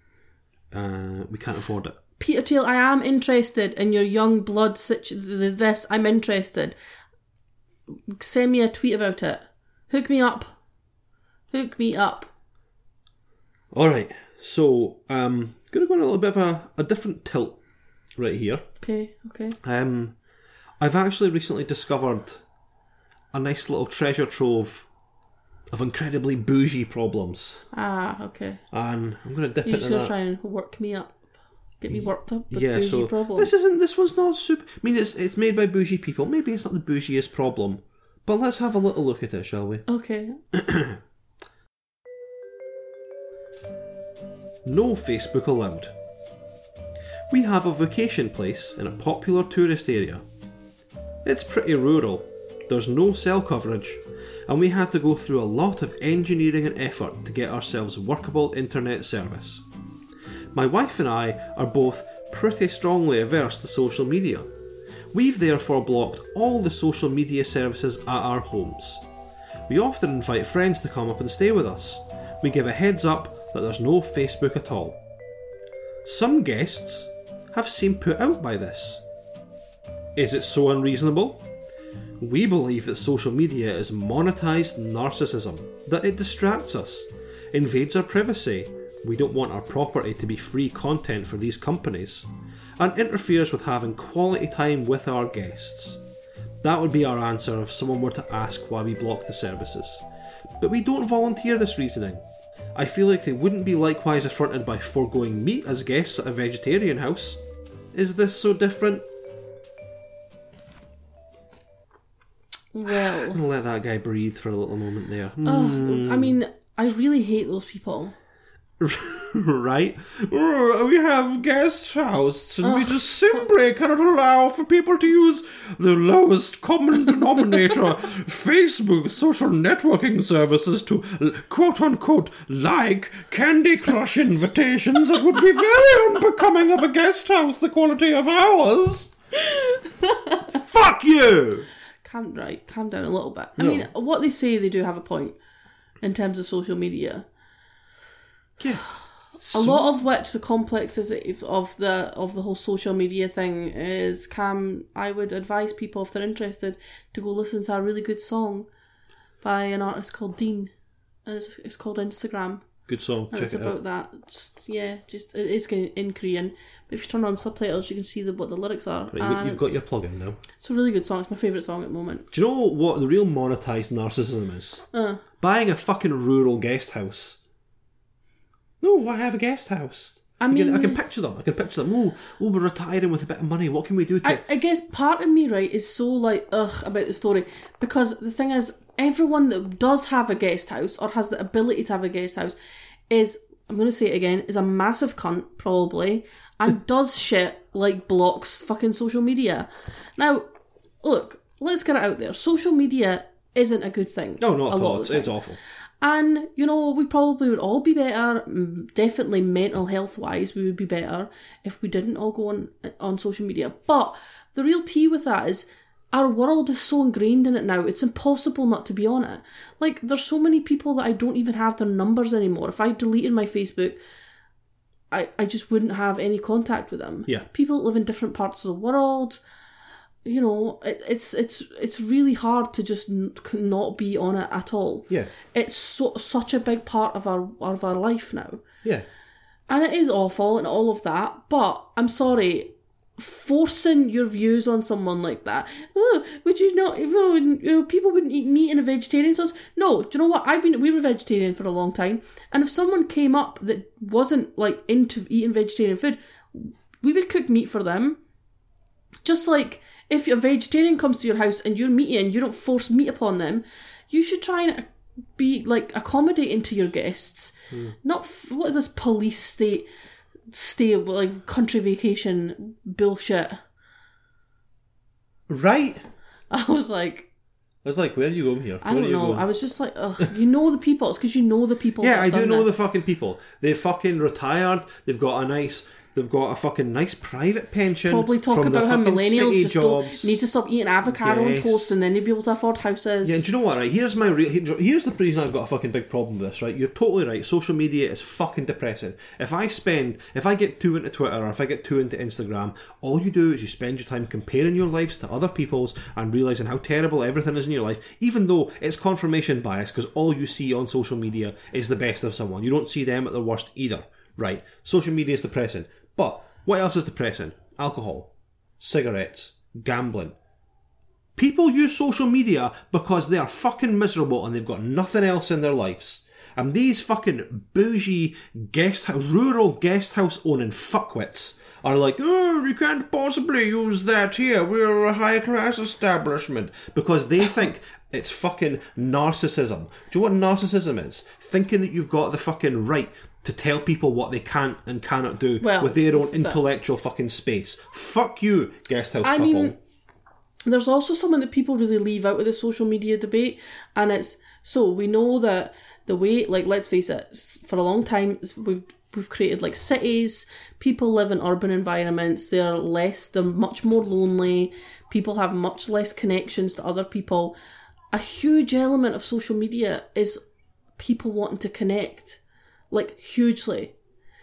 Uh, we can't afford it. Peter Thiel, I am interested in your young blood situ- th- this. I'm interested. Send me a tweet about it. Hook me up. Hook me up. All right, so um, gonna go on a little bit of a, a different tilt right here. Okay, okay. Um, I've actually recently discovered a nice little treasure trove of incredibly bougie problems, Ah, okay. and I'm gonna dip You're into just gonna that. try and work me up. Get me worked up with yeah, bougie so problems. this isn't. This one's not super. I mean, it's it's made by bougie people. Maybe it's not the bougiest problem, but let's have a little look at it, shall we? Okay. No Facebook allowed. We have a vacation place in a popular tourist area. It's pretty rural, there's no cell coverage, and we had to go through a lot of engineering and effort to get ourselves workable internet service. My wife and I are both pretty strongly averse to social media. We've therefore blocked all the social media services at our homes. We often invite friends to come up and stay with us. We give a heads up that there's no Facebook at all. Some guests have seemed put out by this. Is it so unreasonable? We believe that social media is monetized narcissism, that it distracts us, invades our privacy, we don't want our property to be free content for these companies, and interferes with having quality time with our guests. That would be our answer if someone were to ask why we block the services. But we don't volunteer this reasoning. I feel like they wouldn't be likewise affronted by foregoing meat as guests at a vegetarian house. Is this so different? Well, I'm gonna let that guy breathe for a little moment there. ugh, I hmm. mean, I really hate those people. Right? We have guest house, and we just simply cannot allow for people to use the lowest common denominator Facebook social networking services to quote unquote like Candy Crush invitations that would be very unbecoming of a guest house the quality of ours. Fuck you! Calm right, calm down a little bit. I mean, what they say, they do have a point in terms of social media. Yeah. A lot of which the complexity of the of the whole social media thing is Cam. I would advise people if they're interested to go listen to a really good song by an artist called Dean, and it's, it's called Instagram. Good song. And Check it's it about out. that. Just yeah, just it is in Korean. But if you turn on subtitles, you can see the, what the lyrics are. Right, you've got your plug in now. it's a really good song. It's my favorite song at the moment. Do you know what the real monetized narcissism is? Uh, Buying a fucking rural guest house. No, I have a guest house. I mean- I can picture them. I can picture them. Oh, oh, we're retiring with a bit of money. What can we do to? I, I guess part of me, right, is so like ugh about the story because the thing is, everyone that does have a guest house or has the ability to have a guest house is, I'm going to say it again, is a massive cunt probably and does shit like blocks fucking social media. Now, look, let's get it out there. Social media isn't a good thing. no, not at all. It's, it's awful. And, you know, we probably would all be better, definitely mental health wise, we would be better if we didn't all go on, on social media. But the real tea with that is our world is so ingrained in it now, it's impossible not to be on it. Like, there's so many people that I don't even have their numbers anymore. If I deleted my Facebook, I, I just wouldn't have any contact with them. Yeah. People that live in different parts of the world. You know, it, it's it's it's really hard to just n- not be on it at all Yeah, it's so such a big part of our of our life now yeah. and it is awful and all of that but i'm sorry forcing your views on someone like that. Oh, would you not? Oh, oh, people wouldn't eat meat in a vegetarian sauce. No, do you know what? I've been we were vegetarian for a long time, and if someone came up that wasn't like into eating vegetarian food, we would cook meat for them. Just like if a vegetarian comes to your house and you're meaty and you don't force meat upon them, you should try and be like accommodating to your guests. Hmm. Not f- what is this police state, stay like country vacation bullshit. Right? I was like, I was like, where are you going here? I Where are don't know. going? I was just like, ugh. You know the people. It's because you know the people. Yeah, I do know this. the fucking people. They're fucking retired. They've got a nice. They've got a fucking nice private pension. Probably talk about how millennials just jobs. need to stop eating avocado Yes. and toast, and then they'd be able to afford houses. Yeah, and do you know what? Right, here's my re- here's the reason I've got a fucking big problem with this. Right, you're totally right. Social media is fucking depressing. If I spend, if I get too into Twitter or if I get too into Instagram, all you do is you spend your time comparing your lives to other people's and realizing how terrible everything is in your life. Even though it's confirmation bias, because all you see on social media is the best of someone. You don't see them at their worst either. Right? Social media is depressing. But what else is depressing? Alcohol, cigarettes, gambling. People use social media because they are fucking miserable and they've got nothing else in their lives. And these fucking bougie guest rural guest house owning fuckwits are like, oh, you can't possibly use that here. We're a high class establishment because they think it's fucking narcissism. Do you know what narcissism is? Thinking that you've got the fucking right to tell people what they can't and cannot do Well, with their own this is it. intellectual fucking space. Fuck you, guest house I couple. mean, there's also something that people really leave out of the social media debate, and it's so we know that the way, like, let's face it, for a long time we've we've created like cities. People live in urban environments. They're less, they're much more lonely. People have much less connections to other people. A huge element of social media is people wanting to connect, like hugely.